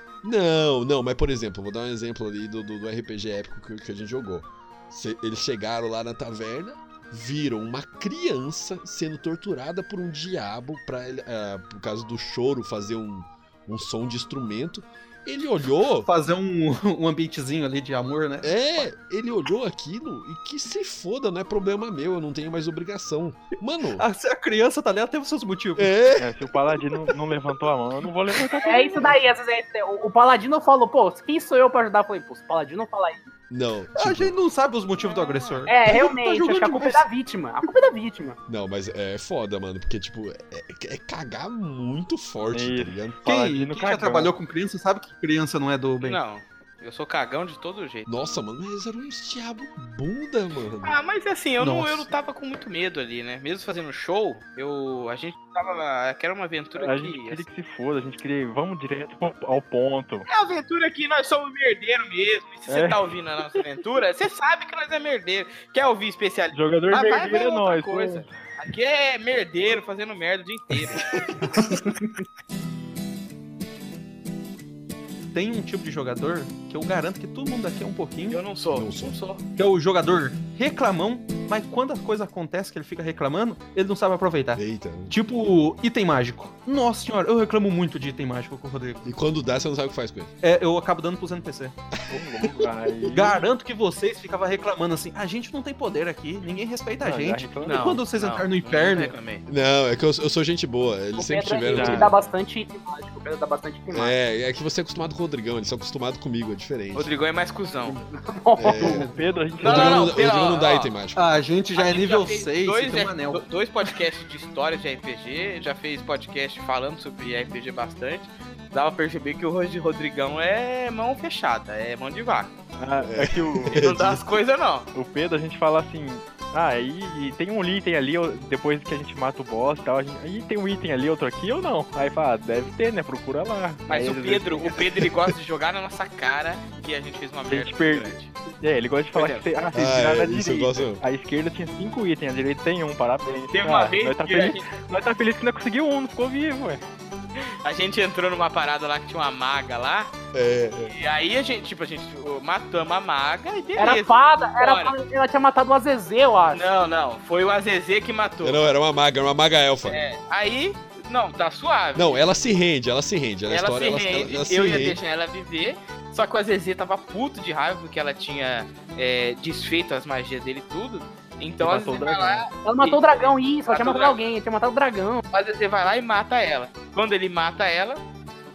Não, não, mas por exemplo, vou dar um exemplo ali do, do, do RPG épico que, que a gente jogou. Se- eles chegaram lá na taverna, viram uma criança sendo torturada por um diabo pra, ele- ah, por causa do choro fazer um, um som de instrumento. Ele olhou. Fazer um, um ambientezinho ali de amor, né? É, ele olhou aquilo e que se foda, não é problema meu, eu não tenho mais obrigação. Mano, A, a criança tá ali, ela teve seus motivos. é. É, se o Paladino não levantou a mão, eu não vou levantar também. É isso daí, às vezes é- o, o Paladino falou, pô, quem sou eu pra ajudar? Eu falei, pô, se o Paladino fala isso. Não, A tipo, gente não sabe os motivos do agressor. um É, realmente, tá jogando acho que a de culpa é você. da vítima. A culpa é da vítima. não, mas é foda, mano, porque, tipo, é, é cagar muito forte, tá Isso. ligado? Quem, Paladino quem já cagão. trabalhou com criança sabe que criança não é do bem. Não. Eu sou cagão de todo jeito. Nossa, mano, mas era um diabo bunda, mano. Ah, mas assim, eu não, eu não Nossa. tava com muito medo ali, né? Mesmo fazendo show, eu. A gente tava. Que era uma aventura A que. gente queria que se foda, a gente queria. Vamos direto pro- ao ponto. É uma aventura que nós somos merdeiro mesmo. E se você É. tá ouvindo a nossa aventura, você sabe que nós é merdeiro. Quer ouvir especialista? Jogador Ah, Vai- vai ver vermelho é outra nós. coisa. pô. Aqui é merdeiro fazendo merda o dia inteiro. Tem um tipo de jogador que eu garanto que todo mundo aqui é um pouquinho, Eu não sou. Não sou. que é o jogador reclamão, mas quando a coisa acontece que ele fica reclamando, ele não sabe aproveitar. Eita. Tipo, item mágico. Nossa senhora, eu reclamo muito de item mágico com o Rodrigo. E quando dá, você não sabe o que faz com ele. É, eu acabo dando pros NPC. Ô, louco, aí- Garanto que vocês ficavam reclamando assim, a gente não tem poder aqui, ninguém respeita a Ah, gente. já- E quando vocês entraram no inferno? não reclamei. Não, é que eu, eu sou gente boa. Eles O sempre Pedro, tiveram. ele tudo. dá bastante item mágico, o Pedro dá bastante item mágico. né? É, é que você é acostumado com o Rodrigão, eles são acostumados comigo, é diferente. Rodrigão é mais cuzão. É, O Pedro, a gente o Não, não, Rodrigão não, não, o Rodrigão não dá pela- Ah, item mágico. A gente já A é gente nível fez 6 e dois, é tem um anel. dois podcasts de histórias de RPG, já fez podcast falando sobre RPG bastante. Dava pra perceber que o Rod- Rodrigão é mão fechada, é mão de vaca. Ah, é que o, Ele não dá as coisas, não. o Pedro, a gente fala assim. Ah, e, e tem um item ali, ou- depois que a gente mata o boss e tal, a gente, aí tem um item ali, outro aqui ou não? Aí fala, ah, deve ter, né? Procura lá. Mas Aí, o às vezes, Pedro, o Pedro ele gosta de jogar na nossa cara que a gente fez uma A merda gente muito perde. grande. É, ele gosta de falar que você, ah, vocês Ah, viraram é, a isso direita. eu gosto. A esquerda tinha cinco itens, a direita tem um, parabéns. Teve uma Ah, vez nós tá, que a feliz, gente, nós tá feliz que não conseguiu um, não ficou vivo, ué. a gente entrou numa parada lá que tinha uma maga lá, É, e aí a gente, tipo, a gente ô, matamos a maga e beleza. Era fada, era Bora. fada, ela tinha matado o Azezê, eu acho. Não, não, foi o AZZ que matou. é. Não, era uma maga, era uma maga elfa. É, aí, não, tá suave. Não, ela se rende, ela se rende. Ela, é ela história, se ela, rende, ela- ela se eu ia rende. deixar ela viver. Só que o Azezê tava puto de raiva porque ela tinha é, desfeito as magias dele e tudo. Então E o matou né? Azezê o vai lá, Ela matou o dragão, isso, ela tinha Matou o matado alguém, tinha matado o dragão. o Azezê vai lá e mata ela. Quando ele mata ela,